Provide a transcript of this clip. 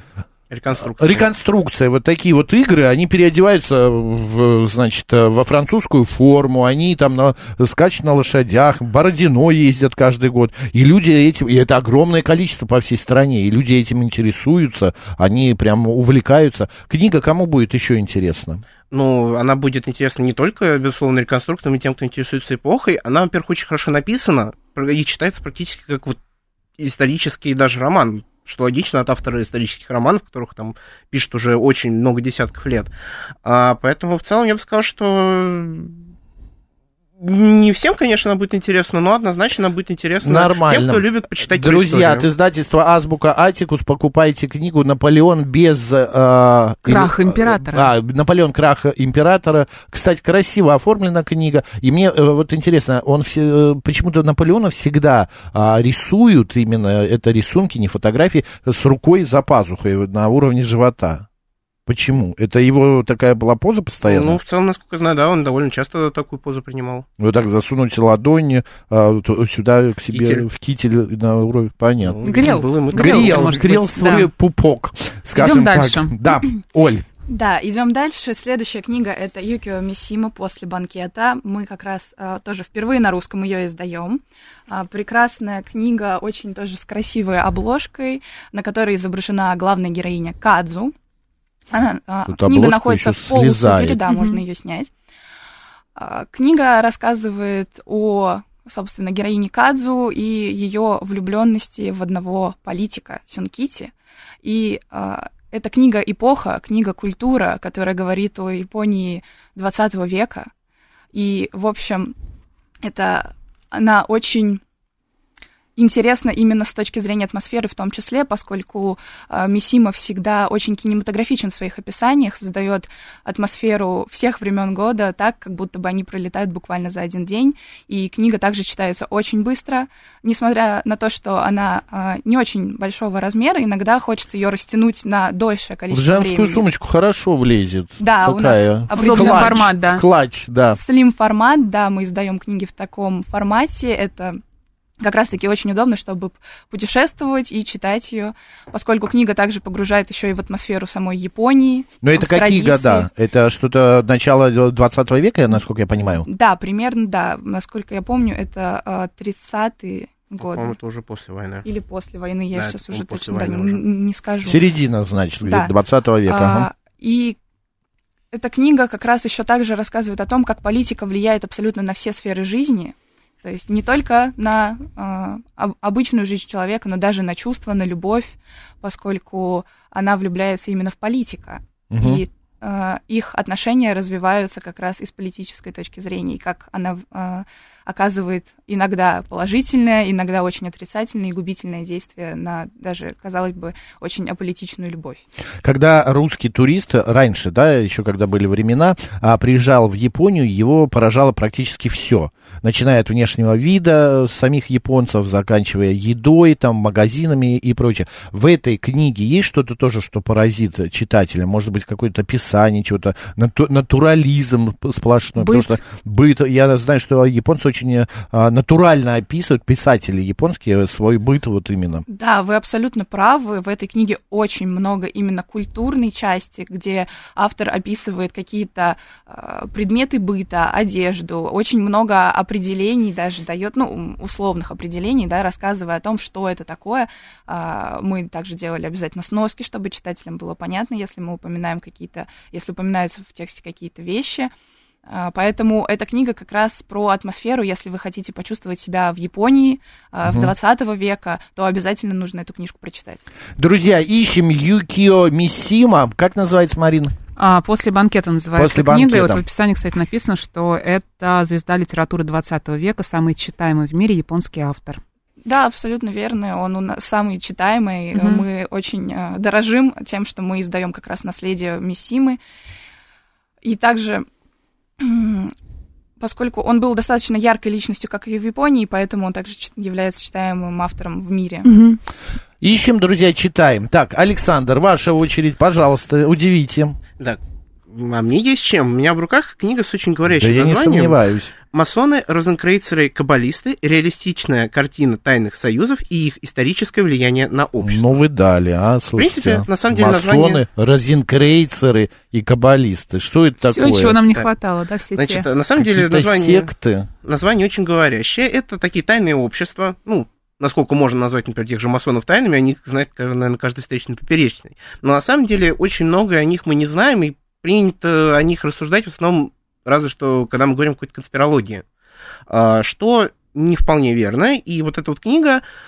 Реконструкция. Реконструкция, вот такие вот игры, они переодеваются, в, значит, во французскую форму, они там на, скачут на лошадях, Бородино ездят каждый год, и люди этим, и это огромное количество по всей стране, и люди этим интересуются, они прям увлекаются. Книга кому будет еще интересна? Ну, она будет интересна не только, безусловно, реконструкторам и тем, кто интересуется эпохой. Она, во-первых, очень хорошо написана и читается практически как вот исторический даже роман что логично от автора исторических романов, которых там пишет уже очень много десятков лет. А, поэтому в целом я бы сказал, что не всем, конечно, она будет интересна, но однозначно она будет интересна Нормально. тем, кто любит почитать Друзья, от издательства «Азбука Атикус» покупайте книгу «Наполеон без...» э, Крах императора. А, «Наполеон. Крах императора». Кстати, красиво оформлена книга. И мне э, вот интересно, он все, э, почему-то Наполеона всегда э, рисуют именно, это рисунки, не фотографии, с рукой за пазухой на уровне живота. Почему? Это его такая была поза постоянно? Ну, в целом, насколько я знаю, да, он довольно часто такую позу принимал. Вот так засунуть ладонь а, сюда к себе Китель. в китель на уровень, понятно. Ну, Грел. было ему- Грелся, Грел, может грел быть, свой да. пупок, скажем так. дальше. Да, Оль, Да, идем дальше. Следующая книга это Юкио Мисима «После банкета». Мы как раз а, тоже впервые на русском ее издаем. А, прекрасная книга, очень тоже с красивой обложкой, на которой изображена главная героиня Кадзу. Она, а, Тут книга находится в полусупере, да, можно ее снять. А, Книга рассказывает о, собственно, героине Кадзу и ее влюбленности в одного политика Сюнкити. И а, эта книга эпоха, книга культура, которая говорит о Японии 20 века. И, в общем, это она очень интересна именно с точки зрения атмосферы в том числе, поскольку э, Мисима всегда очень кинематографичен в своих описаниях, создает атмосферу всех времен года так, как будто бы они пролетают буквально за один день. И книга также читается очень быстро, несмотря на то, что она э, не очень большого размера, иногда хочется ее растянуть на дольшее в количество женскую времени. сумочку хорошо влезет. Да, у нас Такая. определенный Клатч, формат, да. Клатч, да. Слим формат, да, мы издаем книги в таком формате. Это как раз-таки очень удобно, чтобы путешествовать и читать ее, поскольку книга также погружает еще и в атмосферу самой Японии. Но это в какие традиции. года? Это что-то начало 20 века, насколько я понимаю? Да, примерно, да. Насколько я помню, это а, 30-е По-моему, годы. это уже после войны. Или после войны, я Да, сейчас это, уже по-моему, после точно да, войны уже. не, скажу. Середина, значит, Да. где-то 20 века. А, ага. И эта книга как раз еще также рассказывает о том, как политика влияет абсолютно на все сферы жизни. То есть не только на об- обычную жизнь человека, но даже на чувства, на любовь, поскольку она влюбляется именно в политика. Мгм. И а, их отношения развиваются как раз из политической точки зрения, и как она а, оказывает иногда положительное, иногда очень отрицательное и губительное действие на даже, казалось бы, очень аполитичную любовь. Когда русский турист раньше, да, еще когда были времена, а, приезжал в Японию, его поражало практически все. Начиная от внешнего вида э, самих японцев, заканчивая едой, там, магазинами и прочее. В этой книге есть что-то тоже, что поразит читателя? Может быть, какое-то описание, чего-то, нату- натурализм сплошной. Быт. Потому что быт, я знаю, что японцы очень а, натурально описывают, писатели японские, свой быт вот именно. Да, вы абсолютно правы. В этой книге очень много именно культурной части, где автор описывает какие-то э, предметы быта, одежду, очень много определений даже дает, ну, условных определений, да, рассказывая о том, что это такое. А, Мы также делали обязательно сноски, чтобы читателям было понятно, если мы упоминаем какие-то, если упоминаются в тексте какие-то вещи. А, Поэтому эта книга как раз про атмосферу. Если вы хотите почувствовать себя в Японии а, в 20 века, то обязательно нужно эту книжку прочитать. Друзья, ищем Юкио Мисима. Как называется, Марина? А, «После банкета» называется «После книга. И вот банкета». в описании, кстати, написано, что это звезда литературы 20 века, самый читаемый в мире японский автор. Да, абсолютно верно. Он у нас самый читаемый. Мгм. Мы очень а, дорожим тем, что мы издаем как раз наследие Миссимы. И также, поскольку он был достаточно яркой личностью, как и в Японии, поэтому он также является читаемым автором в мире. Ищем, друзья, читаем. Так, Александр, ваша очередь, пожалуйста, удивите. Да, А мне есть чем. У меня в руках книга с очень Да говорящим я не названием. сомневаюсь. Масоны, розенкрейцеры, каббалисты, реалистичная картина тайных союзов и их историческое влияние на общество. Ну вы дали, а, слушайте. принципе, на самом деле, Масоны, название- розенкрейцеры и каббалисты. Что это Все, такое? чего нам не Так. хватало, да, все Значит, те. на самом деле название, секты. название очень говорящее. Это такие тайные общества, ну, насколько можно назвать, например, тех же масонов тайными, о них знает, наверное, каждый встречный поперечный. Но на самом деле очень многое о них мы не знаем, и принято о них рассуждать в основном разве что, когда мы говорим о какой-то конспирологии. А, Что не вполне верно, и вот эта вот книга,